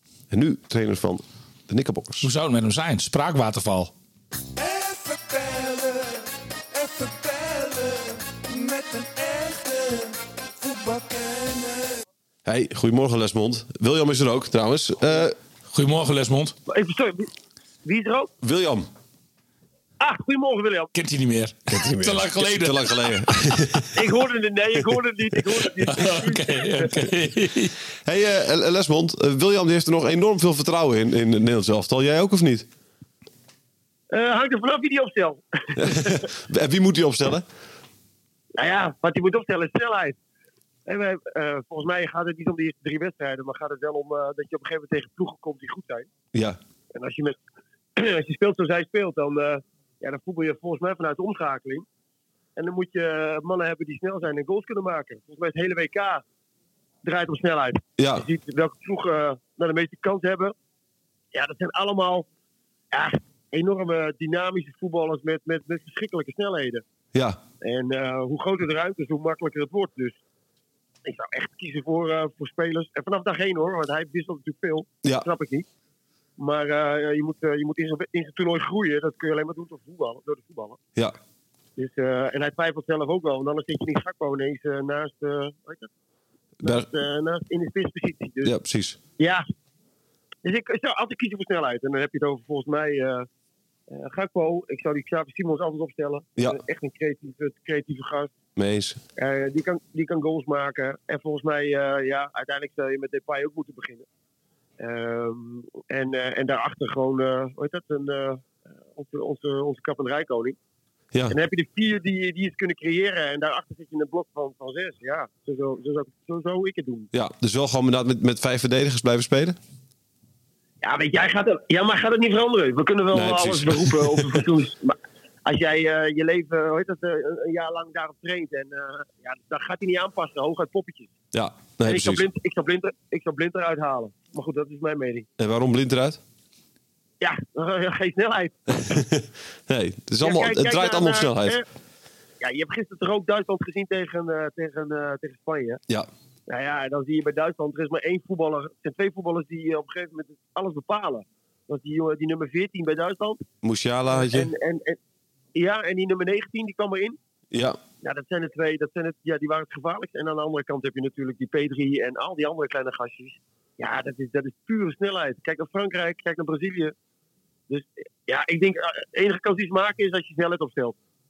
En nu trainer van de Knickerbockers. hoe zou het met hem zijn? Spraakwaterval. Even bellen, even bellen met een echte voetbalkenner. Hey, goedemorgen Lesmond. William is er ook trouwens. Eh, Goedemorgen Lesmond. Even, sorry, wie- wie is er ook? William. Ah, goedemorgen William. Kent hij niet meer. Te lang geleden. Te lang geleden. Ik hoorde het, nee, ik hoorde het niet, ik hoorde het niet. Oké, oké. hey eh, Lesmond, eh, William die heeft er nog enorm veel vertrouwen in, in het Nederlands elftal. Jij ook of niet? Eh, hangt er vanaf wie die opstelt. En wie moet hij opstellen? nou ja, wat hij moet opstellen is snelheid. En wij, eh, volgens mij gaat het niet om de eerste drie wedstrijden, maar gaat het wel om eh, dat je op een gegeven moment tegen ploegen komt die goed zijn. Ja. En als je, met, als je speelt zoals hij speelt, dan, eh, ja, dan voetbal je volgens mij vanuit de omschakeling. En dan moet je eh, mannen hebben die snel zijn en goals kunnen maken. Volgens mij het hele WK draait om snelheid. Ja. Je ziet welke ploegen eh, nou de meeste kans hebben. Ja, dat zijn allemaal ja, enorme dynamische voetballers met, met, met verschrikkelijke snelheden. Ja, En eh, hoe groter de ruimte is, hoe makkelijker het wordt. Dus ik zou echt kiezen voor, eh, voor spelers. En vanaf dag heen hoor, want hij wisselt natuurlijk veel. Ja. Dat snap ik niet. Maar eh, je moet, eh, je moet in zo'n- in zijn toernooi groeien. Dat kun je alleen maar doen door, voetballen, door de voetballen. ja. Dus, eh, en hij twijfelt zelf ook wel. Want anders zit je niet Gakpo ineens eh, naast, eh, hoe heet dat? Berg- Eh, naast in de spitspositie. Dus ja, precies. ja, Dus ik, ik zou altijd kiezen voor snelheid. En dan heb je het over volgens mij eh eh, Gakpo. Ik zou die Xavi Simons altijd opstellen. Ja. Eh, Echt een creatieve, creatieve gast. Mees. Eh, die, kan, die kan goals maken. En volgens mij, eh, ja, uiteindelijk zou je met Depay ook moeten beginnen. Ehm, en, eh, en daarachter gewoon, eh, hoe heet dat, een, eh, onze, onze, onze kap- en rijkoning. Ja. En dan heb je de vier die, die het kunnen creëren. En daarachter zit je in een blok van, van zes. Ja, zo zou zo, zou- zo, zou ik het doen. Ja, dus wel gewoon inderdaad met, met vijf verdedigers blijven spelen. Ja, weet jij gaat het, ja, maar gaat het niet veranderen? We kunnen wel Nee, precies. alles beroepen over fatsoens. Maar als jij eh, je leven, hoe heet dat, eh, een- een jaar lang daarop traint. En eh, ja, dan gaat hij niet aanpassen. Hooguit poppetjes. Ja, nee, En ik, precies. zou blind, ik, zou blind, ik zou blind eruit halen. Maar goed, dat is mijn mening. En waarom blind eruit? Ja, geen snelheid. Nee, het, is allemaal, Ja, kijk- het draait kijk naar- allemaal op naar, snelheid. eh, ja, je hebt gisteren toch ook Duitsland gezien tegen, eh, tegen, eh, tegen Spanje. ja, Nou ja, en dan zie je bij Duitsland, er is maar één voetballer. Er zijn twee voetballers die eh, op een gegeven moment alles bepalen. Dat is die, jongen- die nummer 14 bij Duitsland. Musiala had je. En, en, en, ja, en die nummer 19, die kwam erin. ja, Ja, dat zijn de twee, dat zijn het, ja, die waren het gevaarlijkst. En aan de andere kant heb je natuurlijk die P3 en al die andere kleine gastjes. Ja, dat is, dat is pure snelheid. Kijk naar Frankrijk, kijk naar Brazilië. Dus ja, ik denk, eh, de enige kans die ze maken is als je snelheid opstelt.